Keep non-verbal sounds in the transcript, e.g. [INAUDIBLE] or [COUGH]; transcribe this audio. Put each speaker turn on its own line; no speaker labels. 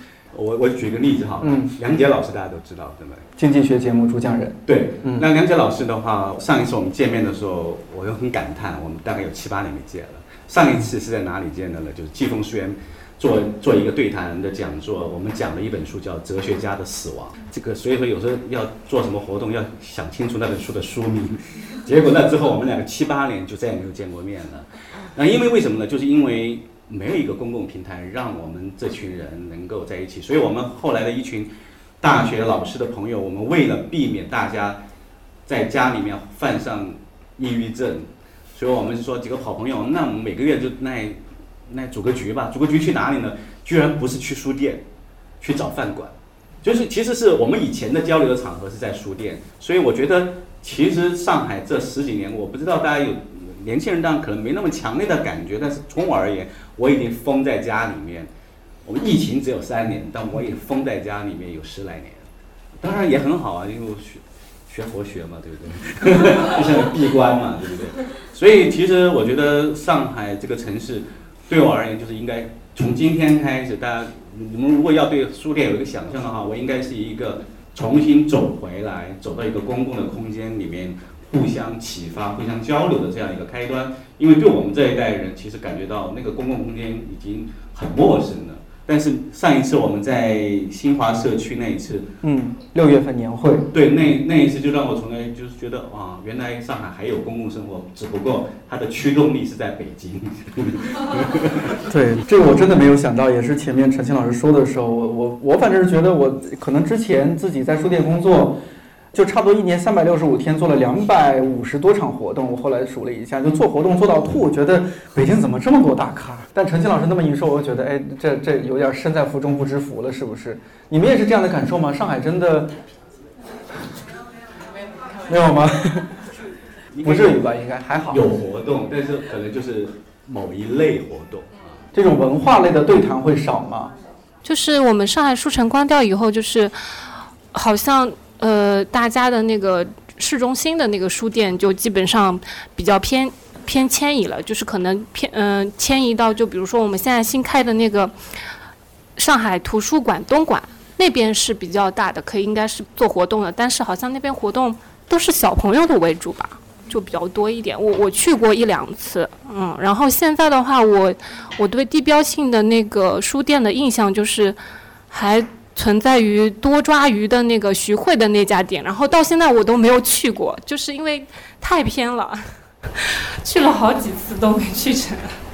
我我举个例子哈，嗯，梁杰老师大家都知道对不对？
经济学节目主讲人。
对，嗯那梁杰老师的话，上一次我们见面的时候，我又很感叹，我们大概有七八年没见了。上一次是在哪里见的呢？就是季风书院做做一个对谈的讲座，我们讲了一本书叫《哲学家的死亡》。这个所以说有时候要做什么活动，要想清楚那本书的书名。结果那之后我们两个七八年就再也没有见过面了。那因为为什么呢？就是因为。没有一个公共平台让我们这群人能够在一起，所以我们后来的一群大学老师的朋友，我们为了避免大家在家里面犯上抑郁症，所以我们说几个好朋友，那我们每个月就那那组个局吧，组个局去哪里呢？居然不是去书店，去找饭馆，就是其实是我们以前的交流的场合是在书店，所以我觉得其实上海这十几年，我不知道大家有。年轻人当然可能没那么强烈的感觉，但是从我而言，我已经封在家里面。我们疫情只有三年，但我也封在家里面有十来年。当然也很好啊，因为学佛学嘛，对不对？[LAUGHS] 就像闭关嘛，对不对？所以其实我觉得上海这个城市，对我而言就是应该从今天开始，大家你们如果要对书店有一个想象的话，我应该是一个重新走回来，走到一个公共的空间里面。互相启发、互相交流的这样一个开端，因为对我们这一代人，其实感觉到那个公共空间已经很陌生了。但是上一次我们在新华社区那一次，
嗯，六月份年会，
对，那那一次就让我从来就是觉得，哇，原来上海还有公共生活，只不过它的驱动力是在北京。[LAUGHS] [LAUGHS]
对，这个我真的没有想到，也是前面陈清老师说的时候，我我我反正是觉得，我可能之前自己在书店工作。就差不多一年三百六十五天做了两百五十多场活动，我后来数了一下，就做活动做到吐。我觉得北京怎么这么多大咖？但陈庆老师那么一说，我觉得哎，这这有点身在福中不知福了，是不是？你们也是这样的感受吗？上海真的 [LAUGHS] 没有吗？不至于吧？应该还好。
有活动，但是可能就是某一类活动
这种文化类的对谈会少吗？
就是我们上海书城关掉以后，就是好像。呃，大家的那个市中心的那个书店就基本上比较偏偏迁移了，就是可能偏嗯迁移到就比如说我们现在新开的那个上海图书馆东馆那边是比较大的，可以应该是做活动的，但是好像那边活动都是小朋友的为主吧，就比较多一点。我我去过一两次，嗯，然后现在的话，我我对地标性的那个书店的印象就是还。存在于多抓鱼的那个徐汇的那家店，然后到现在我都没有去过，就是因为太偏了，[LAUGHS] 去了好几次都没去成。